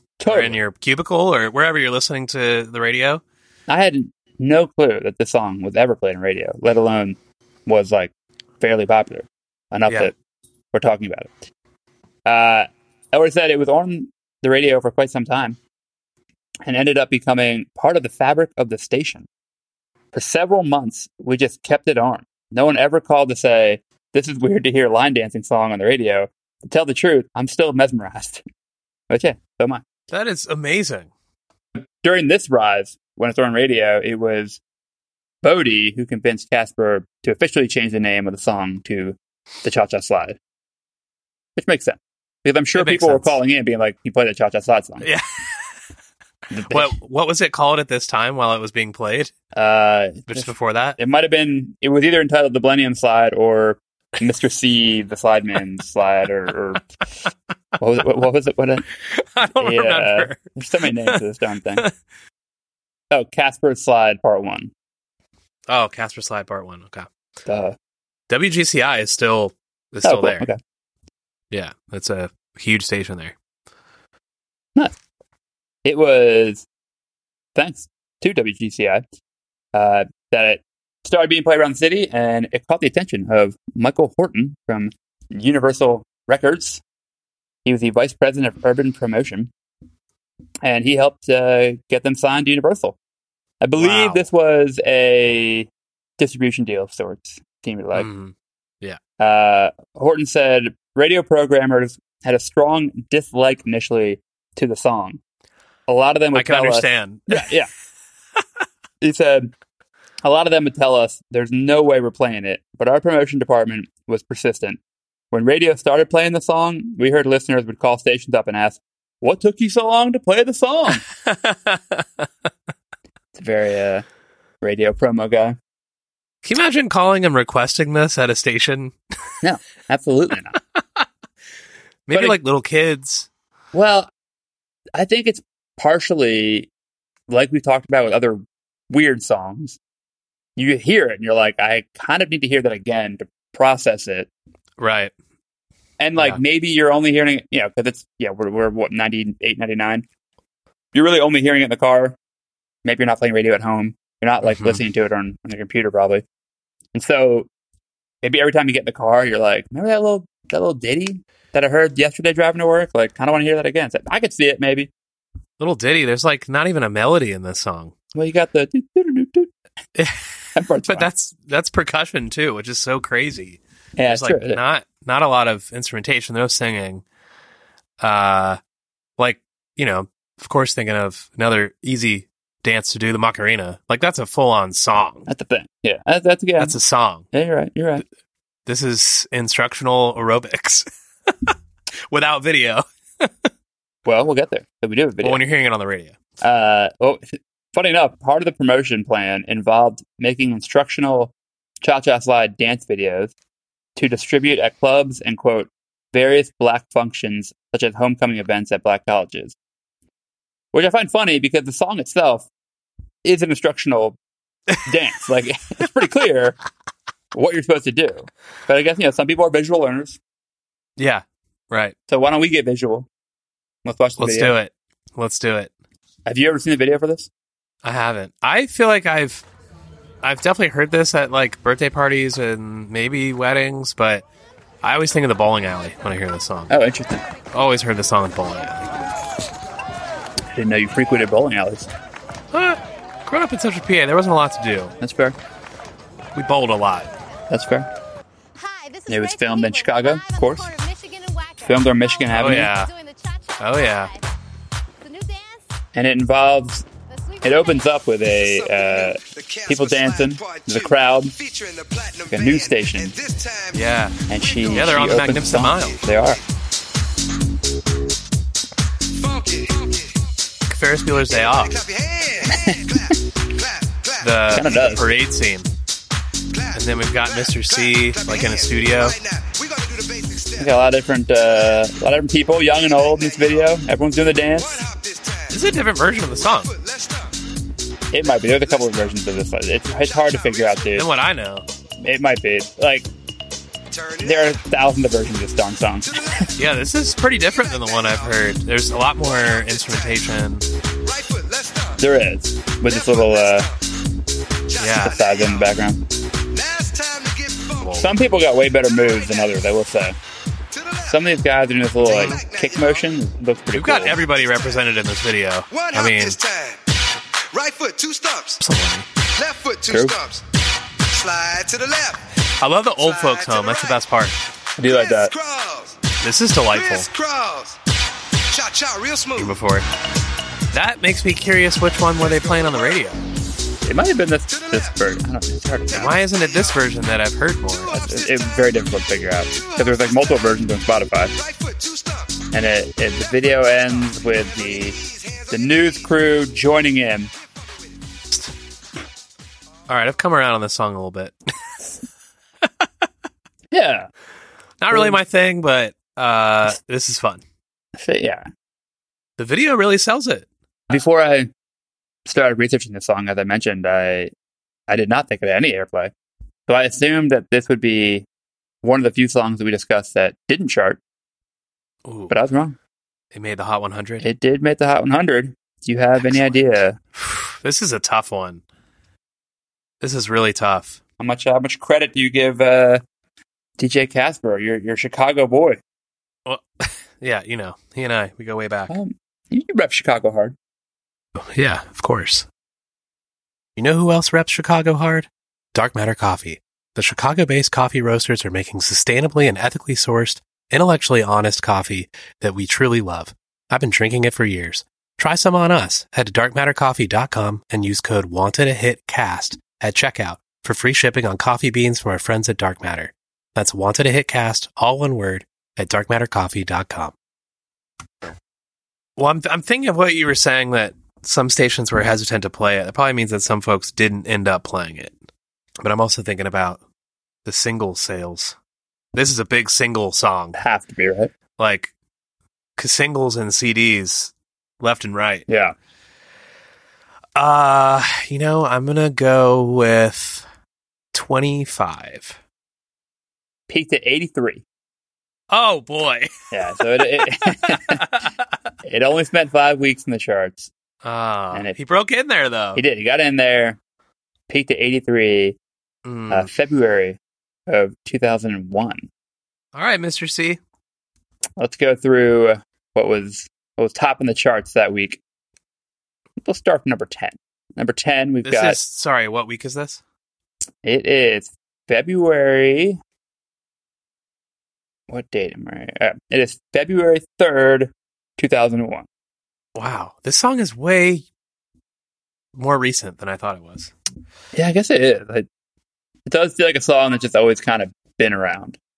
or in your cubicle or wherever you're listening to the radio. I had no clue that this song was ever played on radio, let alone was like fairly popular enough Yeah. that we're talking about it. Uh, Elroy said it was on the radio for quite some time and ended up becoming part of the fabric of the station. For several months, we just kept it on. No one ever called to say, This is weird to hear a line dancing song on the radio. To tell the truth, I'm still mesmerized. But yeah, so am I That is amazing. during this rise, when it's on radio, it was Bodie who convinced Casper to officially change the name of the song to the Cha Cha Slide, which makes sense because I'm sure It makes people were sense. calling in being like, "You play the Cha Cha Slide song." Yeah. What what was it called at this time while it was being played? Uh, Just before that? it might have been. It was either entitled "The Millennium Slide" or "Mr. C, the Slideman Slide," or, or what was it? What, what was it? What? A, I don't Yeah. remember. there's so many names to this darn thing. Oh, Casper's Slide Part One. Oh, Casper Slide Part One. Okay. Duh. WGCI is still is Oh, still cool. there. Okay. Yeah. That's a huge station there. it was thanks to WGCI uh, that it started being played around the city, and it caught the attention of Michael Horton from Universal Records. He was the vice president of urban promotion, and he helped uh, get them signed to Universal. I believe Wow. this was a distribution deal of sorts. Seemed like Mhm. uh, Horton said radio programmers had a strong dislike initially to the song. A lot of them would I can tell us, understand. yeah, yeah. he said a lot of them would tell us there's no way we're playing it, but our promotion department was persistent. When radio started playing the song, we heard listeners would call stations up and ask, "What took you so long to play the song?" it's a very uh, radio promo guy. Can you imagine calling and requesting this at a station? Absolutely not. Maybe But it- like little kids. Well, I think it's partially like we've talked about with other weird songs. You hear it and you're like, I kind of need to hear that again to process it. Right. And like Yeah. maybe you're only hearing it, you know, because it's, yeah, we're, we're what, 98, 99? You're really only hearing it in the car. Maybe you're not playing radio at home. You're not like Mhm. listening to it on, on your computer probably. And so maybe every time you get in the car, you're like, remember that little, that little ditty that I heard yesterday driving to work? Like, kind of want to hear that again. So I could see it maybe. Little Diddy, there's like not even a melody in this song. Well, you got the. that part's But fine. that's that's percussion too, which is so crazy. yeah, There's it's like true. not not a lot of instrumentation, no singing. Uh like, you know, of course thinking of another easy dance to do, the Macarena. Like that's a full on song. That's the thing. Yeah, that's, that's yeah. That's a song. yeah, you're right. You're right. This is instructional aerobics without video. Well, we'll get there. So we do have a Well, video. when you're hearing it on the radio. uh, well, funny enough, part of the promotion plan involved making instructional cha cha slide dance videos to distribute at clubs and quote various black functions such as homecoming events at black colleges, which I find funny because the song itself is an instructional dance. Like it's pretty clear what you're supposed to do, but I guess you know some people are visual learners, Yeah. Right. so why don't we get visual? Let's watch the Let's video. do it. Let's do it. Have you ever seen the video for this? I haven't. I feel like I've I've definitely heard this at like birthday parties and maybe weddings, but I always think of the bowling alley when I hear this song. Oh, interesting. Always heard the song in bowling alley. Didn't know you frequented bowling alleys. Uh, growing up in Central PA, there wasn't a lot to do. That's fair. We bowled a lot. That's fair. Hi, this is It was Grace filmed in Cleveland, Chicago, live of on the course. corner of Michigan and Wacker. Filmed on Michigan Oh, Avenue. yeah. Doing the cha-cha Oh, yeah. slide. The new dance, And it involves, the sweet it opens up with a a uh, people dancing, the crowd, like a band. news station. And Yeah. uh, and she Yeah, they're she on the opens Magnificent song. Mile. They are. Ferris Bueller's Day Oh. Off. The Kinda does. parade scene. and then we've got Mr. C like in a studio. We got a lot of different, uh, a lot of different people, young and old, in this video. Everyone's doing the dance. This is a different version of the song It might be. There's a couple of versions of this. It's, it's hard to figure out, dude. than what I know. It might be. Like there are thousands of versions of this darn song. Yeah, this is pretty different than the one I've heard. There's a lot more instrumentation. There is with this little uh, Yeah. size in the background. background. Some people got way better moves than others. I will say. Some of these guys are doing this little like kick motion. It looks pretty. We've got cool. everybody represented in this video. One I hop mean, this time. Right foot, two stumps. someone. Left foot, two True. stumps. Slide to the left. I love the old folks home. That's the best part. I do like that. Crisscross. This is delightful. Crisscross. Cha cha, real smooth. Before that makes me curious, which one were they playing on the radio? It might have been this this bird. I don't. It's hard to tell. Why isn't it this version that I've heard more? It- It's very difficult to figure out because there's like multiple versions on Spotify, Right foot, two stumps. and it, it the video ends with the the news crew joining in. All right, I've come around on this song a little bit. Yeah, Not really my thing, but uh, this is fun. So, yeah. The video really sells it. Before I started researching this song, as I mentioned, I I did not think of any airplay. So I assumed that this would be one of the few songs that we discussed that didn't chart, Ooh, but I was wrong. it made the Hot 100. It did make the Hot 100. Do you have any idea this is a tough one. This is really tough. how much how much credit do you give uh, DJ Casper, your your Chicago boy? Yeah, you know, he and I, we go way back. Um, you you rep Chicago hard. Oh. Yeah, of course. You know who else reps Chicago hard? Dark Matter Coffee. The Chicago based coffee roasters are making sustainably and ethically sourced, intellectually honest coffee that we truly love. I've been drinking it for years. Try some on us. Head to darkmattercoffee.com and use code WANTEDAHITCAST at checkout for free shipping on coffee beans from our friends at Dark Matter. That's Wanted a Hit Cast, all one word, at darkmattercoffee.com. Well, I'm, I'm thinking of what you were saying that some stations were hesitant to play it. That probably means that some folks didn't end up playing it. But I'm also thinking about the single sales. This is a big single song. Have to be right. Like, 'cause singles and CDs left and right. Yeah, Uh, you know, I'm going to go with 25. peaked at 83. Oh, boy. Yeah, so it it, it only spent five weeks in the charts. Ah, And it- he broke in there, though. He did. He got in there, peaked at 83, Mm. uh, February of 2001. All right, Mr. C. Let's go through what was what was top in the charts that week. We'll start from number 10. Number 10, we've This got is, sorry, what week is this? it is February. What date am I? Uh, it is February 3rd, 2001. Wow. This song is way more recent than I thought it was. Yeah, I guess it is. Like, it does feel like a song that's just always kind of been around.